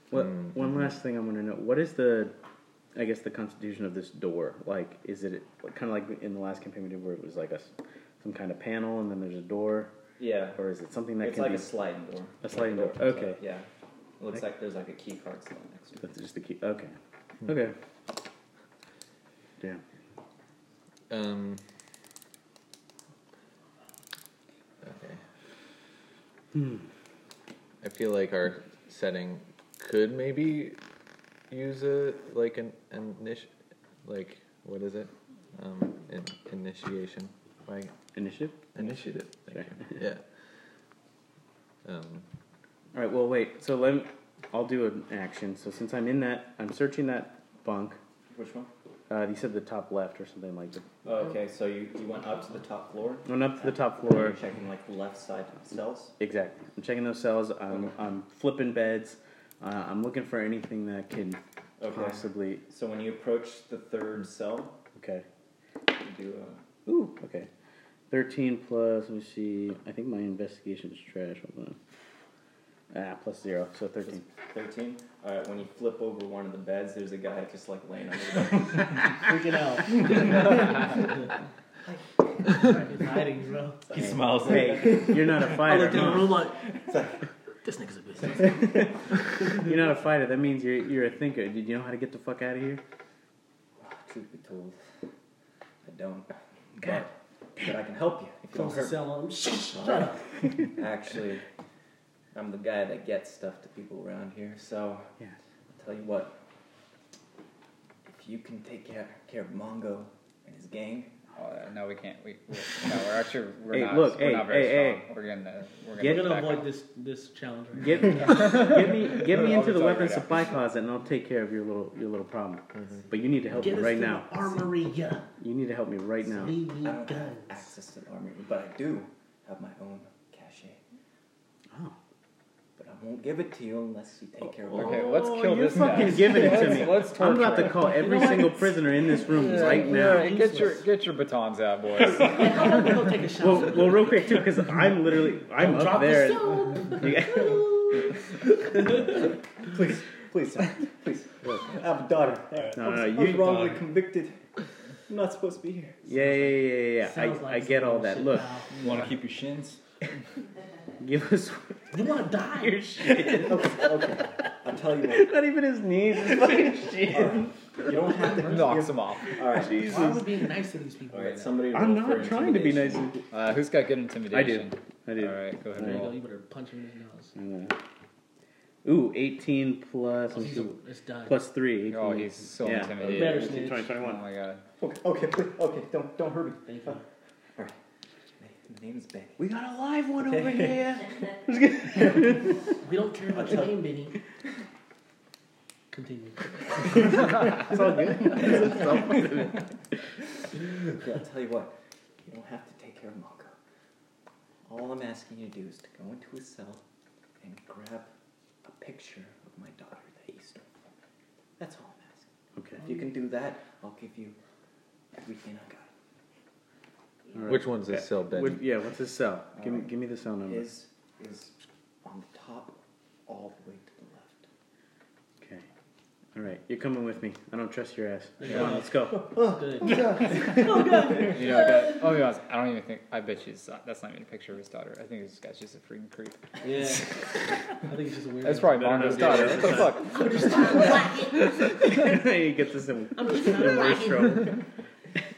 What, Mm-hmm. One last thing I want to know: what is the, I guess, the constitution of this door? Like, is it kind of like in the last campaign we did, where it was like a s- some kind of panel, and then there's a door, Yeah, or is it something that it's can like be a sliding door. a sliding door? comes Okay, up, Yeah, it looks like there's like a key card slot next to it. that's just the key. Okay, Hmm. okay. Damn. Um. Okay. Hmm. I feel like our setting could maybe use a like an an init like what is it? Um, in, initiation. Like Initiative. initiative. Thank you. Yeah. Um, All right. Well, wait. So let me, I'll do an action. So since I'm in that, I'm searching that bunk. Which one? Uh, you said the top left or something like that. Oh, Okay, so you, you went up to the top floor. Went up to the top and floor. You're checking like the left side cells. Exactly. I'm checking those cells. I'm, I'm flipping beds. Uh, I'm looking for anything that can Okay. possibly. So when you approach the third cell, Okay. you do. Uh, Ooh. Okay. 13 plus, let me see. I think my investigation is trash. Hold on. Ah, plus zero, so 13. 13. All right, when you flip over one of the beds, there's a guy just like laying on the Freaking out. He's hiding, bro. He smiles. Hey, you're not a I fighter. looked in the huh? room like, this nigga's a bitch. You're not a fighter. That means you're, you're a thinker. Did you know how to get the fuck out of here? Truth be told, I don't. But, but I can help you if you don't Comes to hurt. sell on him. Shh. me. Actually, I'm the guy that gets stuff to people around here. So Yeah. I'll tell you what. If you can take care, care of Mongo and his gang, Uh, no, we can't. We, we no, we're actually we're Hey, not. look, we're hey, not very hey, strong. We're gonna we're gonna, Get- We're gonna back avoid up. this this challenge. Right Get, get me, get me I'll into just the tell you weapon right Mm-hmm. supply closet, and I'll take care of your little your little problem. But you need to help Get me us right to now. the armory. Yeah. You need to help me right now. I We need don't have guns. access to the armory, but I do have my own cachet. Oh. But I won't give it to you unless you take care Oh, of Okay, Mongo. let's kill Oh, you're this guy. fucking giving it to Let's- me. Let's torture I'm about to him. call every single prisoner in this room right now. Yeah, get your get your batons out, boys. We're gonna take a shot. Well, well, real quick too, because I'm literally I'm up Drop there. the soap. Please, please, sir, please. I have a daughter. No, no, I was you- wrongly convicted. I'm not supposed to be here. Yeah, yeah, yeah, yeah. yeah. Sounds I, like I get all some that. shit, Look, pal. You want to keep your shins? give us You wanna die? your shit. Okay, okay. I'll tell you what. Not even his knees. His fucking shit. You don't have to. Knocks him off. All right. Why are we being nice to these people All right right. now? Somebody. I'm roll for not trying to be nice. intimidation. Uh, who's got good intimidation? I do. All right, go ahead. There and you go. roll. You better punch him in the nose. Uh, Ooh, 18 plus, Oh, let me he's see, a, it's done. plus 3. 18. Oh, he's so Yeah. intimidated. Better Oh snitch. 20, 21. my god. Okay, okay, please, okay. Don't, don't hurt me. Thank you. All right. My- My name is Benny. We got a live one over here. We don't care about your name, Benny. Continue. It's all good. Yeah, I'll tell you what, you don't have to take care of Mako. All I'm asking you to do is to go into his cell and grab a picture of my daughter that he stole. That's all I'm asking. Okay. If you can do that, I'll give you everything I got. All right. Which one's his Yeah. cell, Benny? Which- yeah, what's his cell? Give me, Alright. give me the cell number. His is on the top, all the way to the left. Okay. All right, you're coming with me. I don't trust your ass. Yeah. Come on, let's go. Good. You know, that, I'll be honest, oh, I don't even think, I bet you it's not, that's not even a picture of his daughter. I think this guy's just a freaking creep. Yeah. I think it's just weird. That's probably Better Mongo's not be daughter. What the fuck? you get this in I'm just not worse trouble.